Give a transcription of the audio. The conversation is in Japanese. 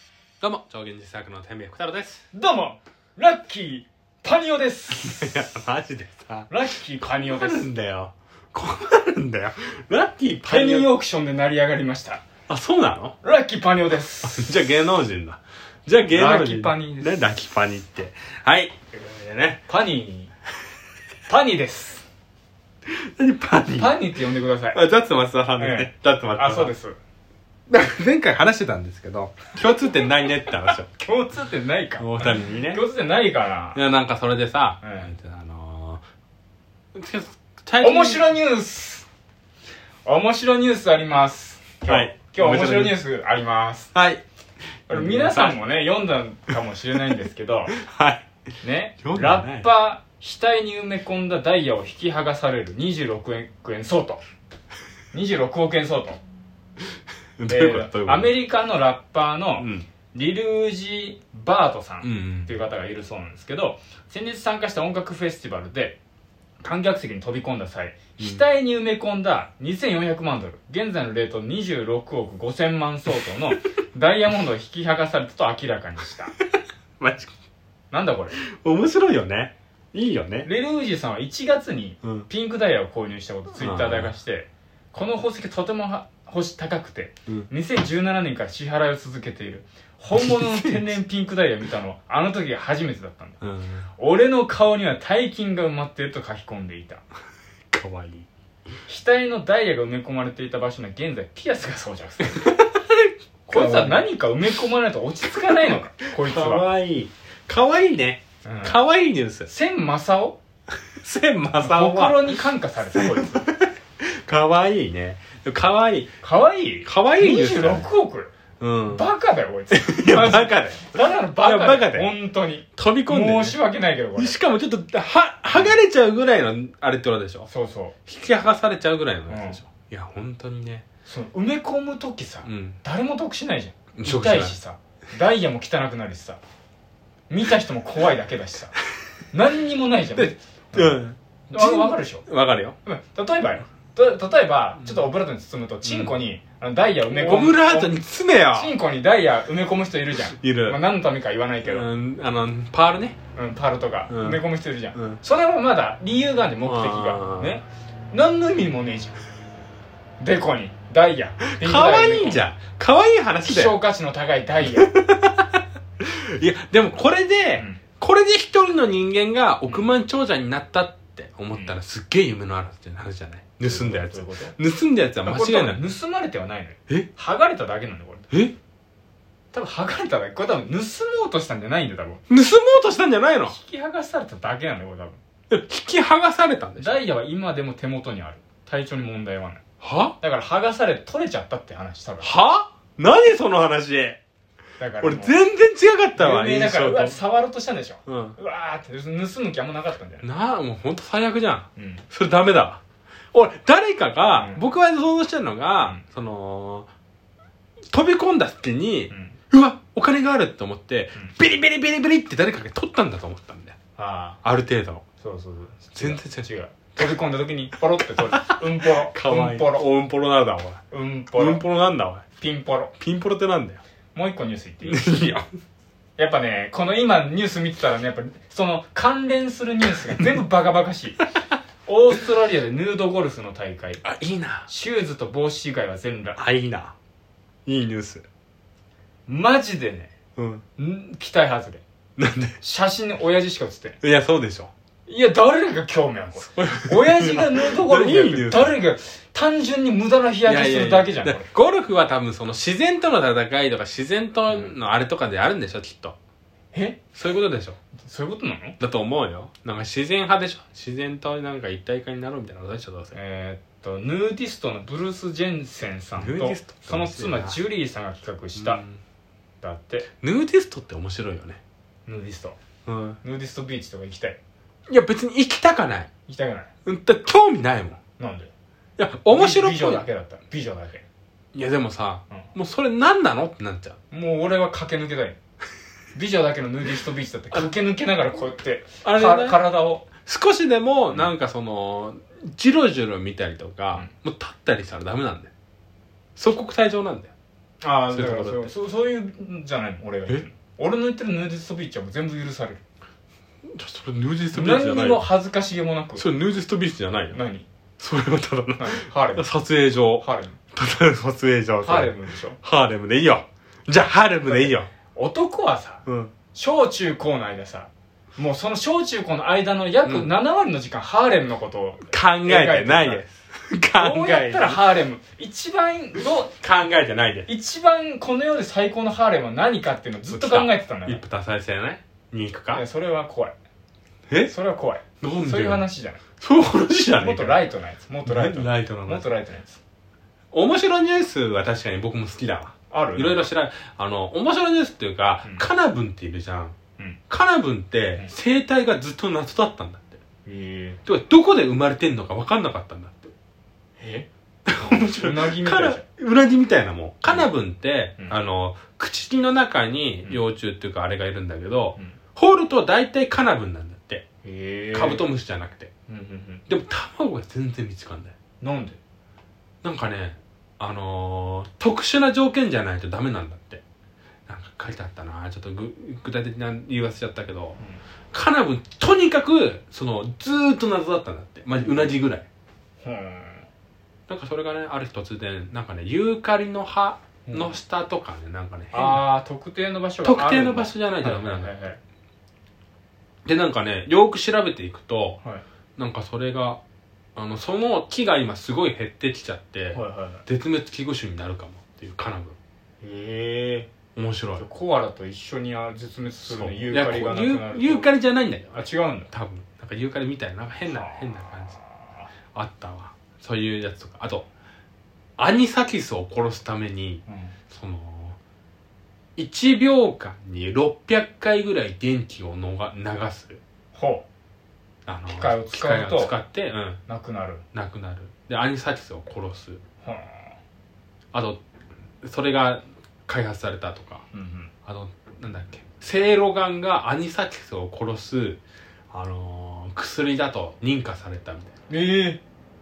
クルの我どうも超現実作の天命福太郎ですどうもラッキーパニオですいやマジで さラッキーパニオ困でるすんだよ困るんだよラッキーパペニニーオオークションで成り上がりましたあそうなの ラッキーパニオですじゃあ芸能人だじゃあ芸能人ラキパニですねラキパニってはいということでねパニーパニーです何パニパニーって呼んでくださいあ、ジャッツ松田さんですねえ。ジャッツ松田さん。あそうですす。前回話してたんですけど、共通点ないねって話を。共通点ないか大谷にね。共通点ないかいや、なんかそれでさ、えあのなー、面い。白ニュース面白ニュースあります今日,、はい今日面白ニュースありますはい。これ皆さんもね読んだかもしれないんですけどはい。ね読んでないラッパー額に埋め込んだダイヤを引き剥がされる26億円相当26億円相当 どうえいうことどういうこーとアメリカのラッパーのうん。リルージ・バートさうんんという方がいるそうなんですけど先日参加した音楽フェスティバルで観客席に飛び込んだ際うん額に埋め込んだ2400万ドル現在のレート26億5000万相当のダイヤモンドを引き剥がされたと明らかにしたマジなんだこれ面白いよね。いいよね。レルージさんは1月にうん。ピンクダイヤを購入したことツイッターで明かしてこの宝石とてもは星高くてうん2017年から支払いを続けている本物の天然ピンクダイヤを見た のはあの時が初めてだったんだうん。俺の顔には大金が埋まっていると書き込んでいたかわいい。額のダイヤが埋め込まれていた場所には現在ピアスが装着されてい るこいつは何か埋め込まれないと落ち着かないのかこいつかは、わいい。かわいいね。うん、かわいいニュース。千正雄千正雄は。心に感化されたこいつかわいいね。かわいい。かわいいかわいいニュースだね。 26億ようん。バカだよこいついや、バカだよ。ただのバカいやバカだよ本当に飛び込んで、ね申。し訳ないけどこれしかもちょっと、は、剥がれちゃうぐらいの、あれってことでしょそうそう引き剥がされちゃうぐらいのやつでしょ、いや、本当にね。その埋め込む時さ、うん。誰も得しないじゃん得しない痛いしさダイヤも汚くなるしさ見た人も怖いだけだしさ何にもないじゃんでううん。あ分かるでしょわかるよ。うん例えばよと例えばちょっとオブラートに包むとチンコにあのダイヤ埋め込むオブラートに詰めよチンコにダイヤ埋め込む人いるじゃんいるまあ、何のためか言わないけうど、うんん、あの、パールね。パールとかうん埋め込む人いるじゃん、うんそれもまだ理由があるんで目的あがーね何の意味もねえじゃんデコにダイヤかわいいじんゃん。かわいい話希だよ。少価値の高いダイヤ、ういや、でもこれで、んこれで一人の人間が億万長者になったって思ったら、すっげえ夢のあるっていう話じゃない盗んだやつどう。いうこと盗んだやつは間違いなこれ多い。分盗まれてはないのよえ剥がれただけなんだよこれえ多分剥がれただけこれ多分盗もうとしたんじゃないんだよ多分盗もうとしたんじゃないの引き剥がされただけなんだよこれ多分引き剥がされたんでしょダイヤは今でも手元にある体調に問題はないはだから剥がされて取れちゃったって話多分は何その話だから俺もう全然違かったわ有名だから印うわ象と触ろうとしたんでしょうんうわーって盗む気あんまなかったんじゃないなあもうほんと最悪じゃんうんそれダメだわ俺誰かが、うん僕が想像してるのが、うんその飛び込んだ隙にう、んうわお金があるって思って、うんビリビリビリビリって誰かが取ったんだと思ったんだよああある程度そうそうそう全然違違う飛び込んだ時にポロ って取るうんぽろかわいいうんぽろうんぽろなんだうんおぽいうんろぽろなんだおいピンポロピンポロってなんだよもう一個ニュース言っていいいいよやっぱね、この今ニュース見てたらね、やっぱその関連するニュー スが全部バカバカしい。オーストラリアでヌードゴルフの大会。あいいなシューズと帽子以外は全裸。あいいないいニュースマジでね、うんん期待外れ。なんで写真に親父しか写ってないい。やそうでしょいや、誰が興味あるこれ。親父がヌードゴルフやっいいニューてス誰が単純に無駄な日焼けするだけじゃん、いこやいやいやゴルフは多分その自然との戦いとか自然とのあれとかであるんでしょ、きっとれ。えそういうことでしょそういうことなのだと思うよなんか自然派でしょ自然となんか一体化になろうみたいなことでしょどうせえーっとヌーディストのブルース・ジェンセンさんヌーデとィストその妻ジュリーさんが企画した、うんだってヌーディストって面白いよねヌーディストうんヌーディストビーチとか行きたいいや別に行きたかない行きたくないうんだって興味ないもんいなんでや面白美く女なだいけだったら美女だけいやでもさ、うんもうそれ何なのってなっちゃうもう俺は駆け抜けたい美女だけのヌーディストビーチだって駆け抜けながらこうやってあれかね体を少しでもなんかそのジロジロ見たりとか、もう立ったりしたらダメなんだよ即刻退場なんだよああそういだうかとこらろそうそうそういうんじゃないの俺が言ってる俺の言ってるヌーディストビーチはもう全部許されるちょそれヌージストビーチじゃ何なにいもよ恥ずかしげもなくそれヌージストビーチじゃないよ何それはただの何ハーレム撮影場ハーレムただの撮影場ハーレムでしょハーレムでいいよじゃあハーレムでいいよ男はさうん小中高の間さもうその小中高の間の約うん7割の時間、ハーレムのことを考えてないですど考うやえってたらハーレム一番どう考えてないです一番この世で最高のハーレムは何かっていうのをずっと考えてたんだ一よ夫多妻制ねに行くいかやそれは怖いえそれは怖いなんでよそういう話じゃないそういう話じゃねもえっとかライトなやつもっとライト何なライトなもっのとライトなやつ面白いニュースは確かに僕も好きだわあるいろいろ知らんあの面白いニュースっていうか、うんカナブンっているじゃん、うんカナブンっうてん生態がずっと謎だったんだってえてかどこで生まれてんのか分かんなかったんだってえ面白 ういなぎみたカいじゃナんうなぎみたいなもんカナブンって、うんあの口の中にうん幼虫っていうかあれがいるんだけど、うんホールと大体カナブンなんだってえカブトムシじゃなくてうんうんでも卵が全然見つかんないうんなんでなんかねあのー特殊な条件じゃないとダメなんだってなんか書いてあったなちょっとぐ具体的な理由忘れちゃったけど、カナブンとにかくそのずーっと謎だったんだってまじうなじぐらいうんなんかそれがねある日突然なんかねユーカリの葉の下とかね、なんかね変なああ特定の場所が特ある定んだの場所じゃないとダメなんだはいはいはいでなんかねよく調べていくとはいなんかそれがあのその木が今すごい減ってきちゃって、はいはいはい絶滅危惧種になるかもっていうカナえブン面白いえコアラと一緒にあ絶滅するそのうユーカリがなくいやなこるうとユーユーカリじゃないんだよあ違うんだ多分なんかユーカリみたいななんか変な変な感じあったわそういうやつとかあとアニサキスを殺すためにうんその1秒間に600回ぐらい電気をのが流すほあの機械を使うと機械を使って、うん、うなくなるなくなるでアニサキスを殺すはあとそれが開発されたとかうんうんあのなんだっけセいろがんがアニサキスを殺す、あのー薬だと認可されたみたいええ